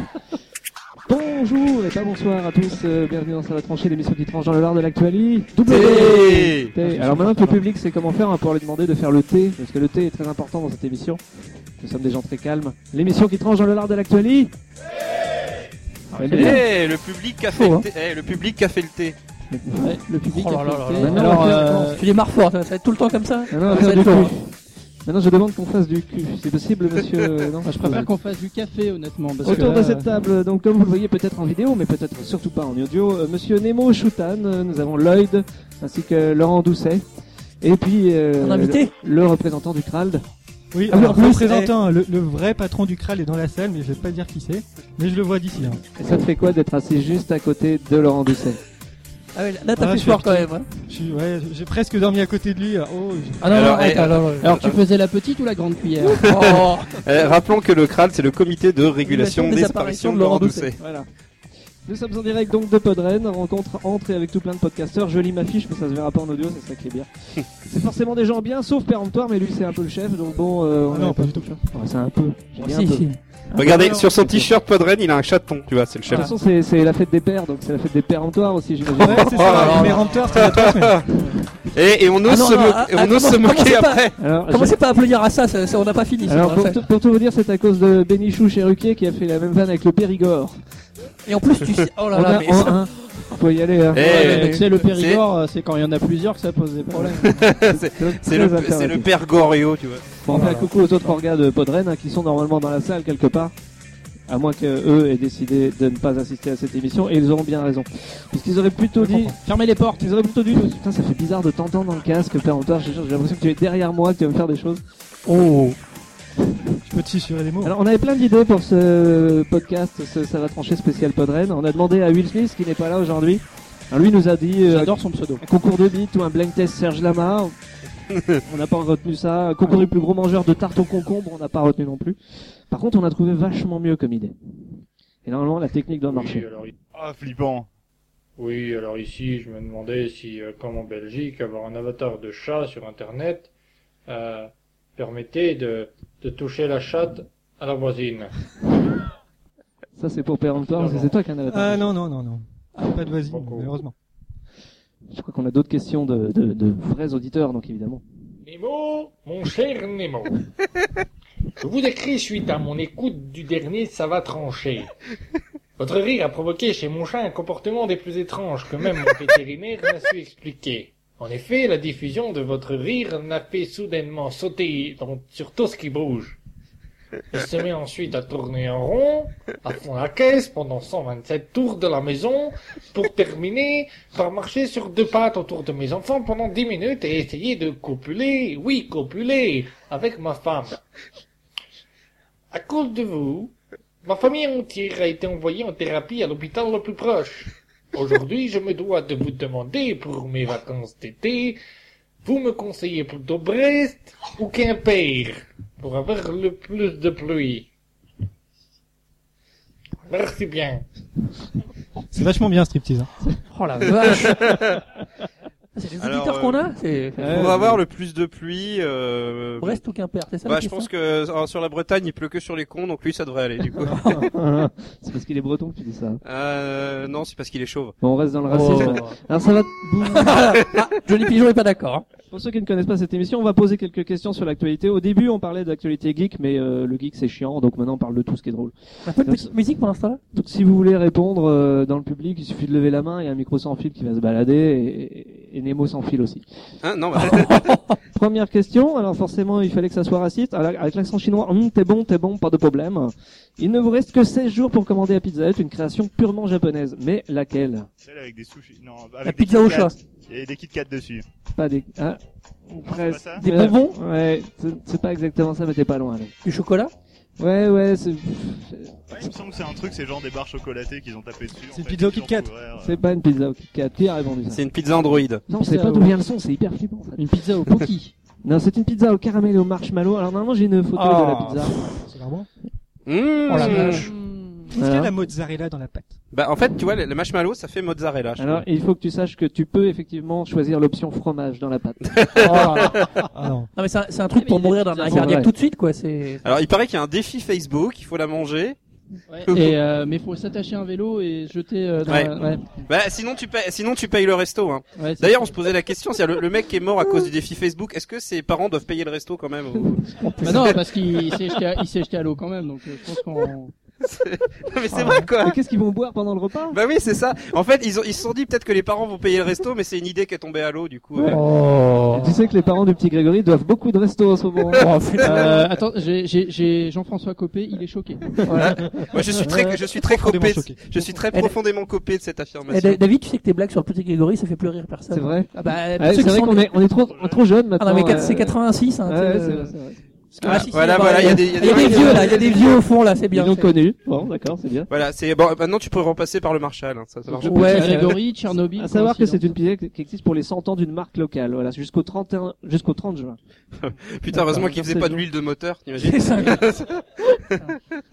bonjour et pas bonsoir à tous, euh, bienvenue dans Salle à tranchée, l'émission qui tranche dans le lard de l'actualité. Double Hey Thé. Alors maintenant que le public sait comment faire, on va pouvoir lui demander de faire le thé, parce que le thé est très important dans cette émission. Nous sommes des gens très calmes. L'émission qui tranche dans le lard de l'actualité. Ouais, Eh, bien. le public a Chaud, fait hein. le thé. Eh, le public a fait le thé. Ouais, le public Oh a là là fait là le là. thé. Alors, Maintenant, euh, tu démarres fort, ça va être tout le temps comme ça. on va ça faire va du être fort. cul. Maintenant, je demande qu'on fasse du cul. C'est possible, monsieur euh, non Moi, Ah, je préfère qu'on fasse du café, honnêtement. Parce Autour que là, de cette table, euh, donc comme vous le voyez peut-être en vidéo, mais peut-être surtout pas en audio, euh, Monsieur Nemo Choutan, euh, nous avons Lloyd, ainsi que Laurent Doucet, et puis euh, Ton invité le, le représentant du CRALD. Oui, Ah, alors oui, en le plus, représentant, le, le vrai patron du Kral est dans la salle, mais je vais pas dire qui c'est, mais je le vois d'ici. hein. Et ça te fait quoi d'être assis juste à côté de Laurent Doucet Ah ouais, là, t'as Ah, fait je suis fort quand petit. même. hein. Je suis- ouais, j'ai presque dormi à côté de lui. Oh, je- Ah non, Alors, non, attends, eh, alors, alors, tu euh, faisais la petite ou la grande cuillère Oh, Eh, rappelons que le CRAL, c'est le comité de régulation Régulation des des apparitions apparitions de Laurent de Laurent Doucet. Voilà. Nous sommes en direct donc de Podren, rencontre entre et avec tout plein de podcasteurs. Je lis ma fiche, mais ça se verra pas en audio, c'est ça qui est bien. c'est forcément des gens bien, sauf Péremptoire, mais lui c'est un peu le chef, donc bon. euh, on Ah non, est- pas du tout. Ouais, c'est un peu. J'ai dit un oh, si, peu. si. Regardez, Ah, alors, sur son t-shirt Podren, il a un chaton, tu vois, c'est le De chef. toute façon, c'est c'est la fête des pères, donc c'est la fête des péremptoires aussi, j'imagine. Ouais, c'est Oh là ça, là mais là. Rampteur, c'est la trois semaines. Et, et on ose Ah non, se, non, mo- ah, et on ah, ose comment- se moquer comment c'est après. Alors, je- Commencez pas à applaudir à ça, ça, ça, on n'a pas fini. c'est Ah, alors, pas pour, fait. tout, pour tout vous dire, c'est à cause de Bénichou Cheruquier qui a fait la même vanne avec le Périgord. Et en plus, tu sais. Oh là On là, a mais un, ça- un. Faut y aller. Hein. Ah, Eh, Ouais, mais eh, Tu sais, le c'est- Périgord, euh, c'est quand il y en a plusieurs que ça pose des problèmes. C'est le, c'est le père Goriot, tu vois. Bon, on fait un coucou aux autres orgas de Podren hein, qui sont normalement dans la salle quelque part. À moins que eux aient décidé de ne pas assister à cette émission, et ils auront bien raison. Puisqu'ils auraient plutôt dit. Fermez les portes. Ils auraient plutôt dit. Putain, ça fait bizarre de t'entendre dans le casque, péremptoire. je te jure, J'ai l'impression que tu es derrière moi, que tu vas me faire des choses. Oh. Je peux te susurrer des mots. Alors on avait plein d'idées pour ce podcast, ce ça va trancher spécial Podren. On a demandé à Will Smith qui n'est pas là aujourd'hui. Alors lui nous a dit euh, J'adore son pseudo. un concours de bite ou un blank test Serge Lama. on n'a pas retenu ça. Un concours du plus gros mangeur de tarte aux concombres, on n'a pas retenu non plus. Par contre, on a trouvé vachement mieux comme idée. Et normalement, la technique doit Oui, marcher. alors, i- Ah, flippant. oui, alors ici, je me demandais si, euh, comme en Belgique, avoir un avatar de chat sur Internet euh, permettait de, de toucher la chatte à la voisine. Ça, c'est pour péremptoire, parce que c'est toi qui en as la Ah tarte. non, non, non, non. Ah, Pas de voisine, Beaucoup. malheureusement. Je crois qu'on a d'autres questions de, de, de vrais auditeurs, donc évidemment. Nemo, mon cher Nemo, je vous écris suite à mon écoute du dernier Ça va trancher. Votre rire a provoqué chez mon chat un comportement des plus étranges que même mon vétérinaire n'a su expliquer. En effet, la diffusion de votre rire l'a fait soudainement sauter dans- sur tout ce qui bouge. Il se met ensuite à tourner en rond, à fond la caisse pendant 127 tours de la maison, pour terminer par marcher sur deux pattes autour de mes enfants pendant dix minutes et essayer de copuler, oui, copuler, avec ma femme. À cause de vous, ma famille entière a été envoyée en thérapie à l'hôpital le plus proche. Aujourd'hui, je me dois de vous demander pour mes vacances d'été, vous me conseillez plutôt Brest ou Quimper pour avoir le plus de pluie. Merci bien. C'est vachement bien, striptease. hein. Oh la vache. C'est les Alors, euh, auditeurs qu'on a C'est On va avoir le plus de pluie. euh, Brest ou Quimper, c'est ça bah, la je question pense que euh, sur la Bretagne, il pleut que sur les cons, donc lui, ça devrait aller, du coup. c'est parce qu'il est breton que tu dis ça. euh, non, c'est parce qu'il est chauve. Bon, on reste dans le Oh. racisme. Alors ça va. Ah, Johnny Pigeon est pas d'accord. hein. Pour ceux qui ne connaissent pas cette émission, on va poser quelques questions sur l'actualité. Au début, on parlait d'actualité geek, mais euh, le geek c'est chiant, donc maintenant on parle de tout ce qui est drôle. On a pas de petite musique pour l'instant là Donc si vous voulez répondre euh, dans le public, il suffit de lever la main, il y a un micro sans fil qui va se balader et, et Nemo sans fil aussi. Hein, non, bah, Première question, alors forcément il fallait que ça soit raciste, Alors, avec l'accent chinois, Hum, t'es bon, t'es bon, pas de problème. Il ne vous reste que 16 jours pour commander à Pizza Hut, une création purement japonaise, mais laquelle Celle avec des sushis. Non, avec La des pizza au Kit Kats. chat. Et des Kit Kats dessus. Pas des... Ah, C'est presque. pas ça Des Ouais. bonbons Ouais, c'est- c'est pas exactement ça, mais t'es pas loin. allez. Du chocolat Ouais, ouais, c'est... Ouais, Il me semble que c'est un truc, c'est genre des barres chocolatées qu'ils ont tapé dessus. en C'est fait, pizza au qu'ils ont Kit Kat. couvert, euh. C'est pas une pizza au Kit Kat. Qui a répondu ça c'est une pizza Android. Non, on sait Pizza pas au- d'où vient le son, c'est hyper flippant. ça. Une pizza au cookie. Non, c'est une pizza au caramel et au marshmallow. Alors normalement, j'ai une photo de la Ah. pizza. C'est vraiment. Mmh. Oh la vache. Est-ce qu'il y a de la mozzarella dans la pâte Bah, en fait, tu vois, le le marshmallow, ça fait mozzarella. je Alors, il faut que tu saches que tu peux effectivement choisir l'option fromage dans la pâte. Oh là là. Ah non. Non mais c'est un, c'est un truc pour mourir d'un arrêt C'est vrai. cardiaque tout de suite quoi. C'est Alors, il paraît qu'il y a un défi Facebook, il faut la manger. Ouais, et, euh, mais faut s'attacher à un vélo et se jeter euh, dans Ouais. la- ouais, Bah, sinon tu payes, sinon tu payes le resto. Hein. ouais, c'est- D'ailleurs, on se posait la question, c'est le, le mec qui est mort à cause du défi Facebook, est-ce que ses parents doivent payer le resto quand même ou- Bah non, parce qu'il s'est jeté, à- il s'est jeté à l'eau quand même, donc euh, je pense qu'on. Non, Mais c'est vrai quoi. Ah, Mais qu'est-ce qu'ils vont boire pendant le repas Bah oui, c'est ça. En fait, ils ont, ils se sont dit peut-être que les parents vont payer le resto, mais c'est une idée qui est tombée à l'eau du coup. euh. Oh. Tu sais que les parents du petit Grégory doivent beaucoup de restos en ce moment. Oh, putain. Euh, attends, j'ai- j'ai j'ai Jean-François Copé, il est choqué. Moi, je suis très, je suis très Profondément copé. choqué. Je suis très Elle- profondément copé de cette Eh, affirmation. Da- David, tu sais que tes blagues sur le petit Grégory, ça fait plus rire personne. C'est vrai. Ah bah, Ouais, ceux c'est qui vrai sont- qu'on est, on est trop, on est trop jeune Ah maintenant. non, mais quatre- euh, c'est 86, hein. ouais, tu sais, ouais, euh, c'est vrai. ah, si, si, Voilà, bah, voilà, il y a des- il y a il y a des- des vieux, là, il y a des vieux au fond, là, c'est Ils bien. l'ont c'est- connu. Bon, d'accord, c'est bien. Voilà, c'est bon. Maintenant, tu peux repasser par le Marshall. hein, ça, ça marche. Ouais, c'est- Grégory, Tchernobyl. À savoir que c'est coïncidence. une pizza qui existe pour les 100 ans d'une marque locale. Voilà, jusqu'au 31, jusqu'au 30 juin. Putain, heureusement D'accord, qu'il faisait c'est pas de bon. l'huile de moteur, t'imagines C'est ça, la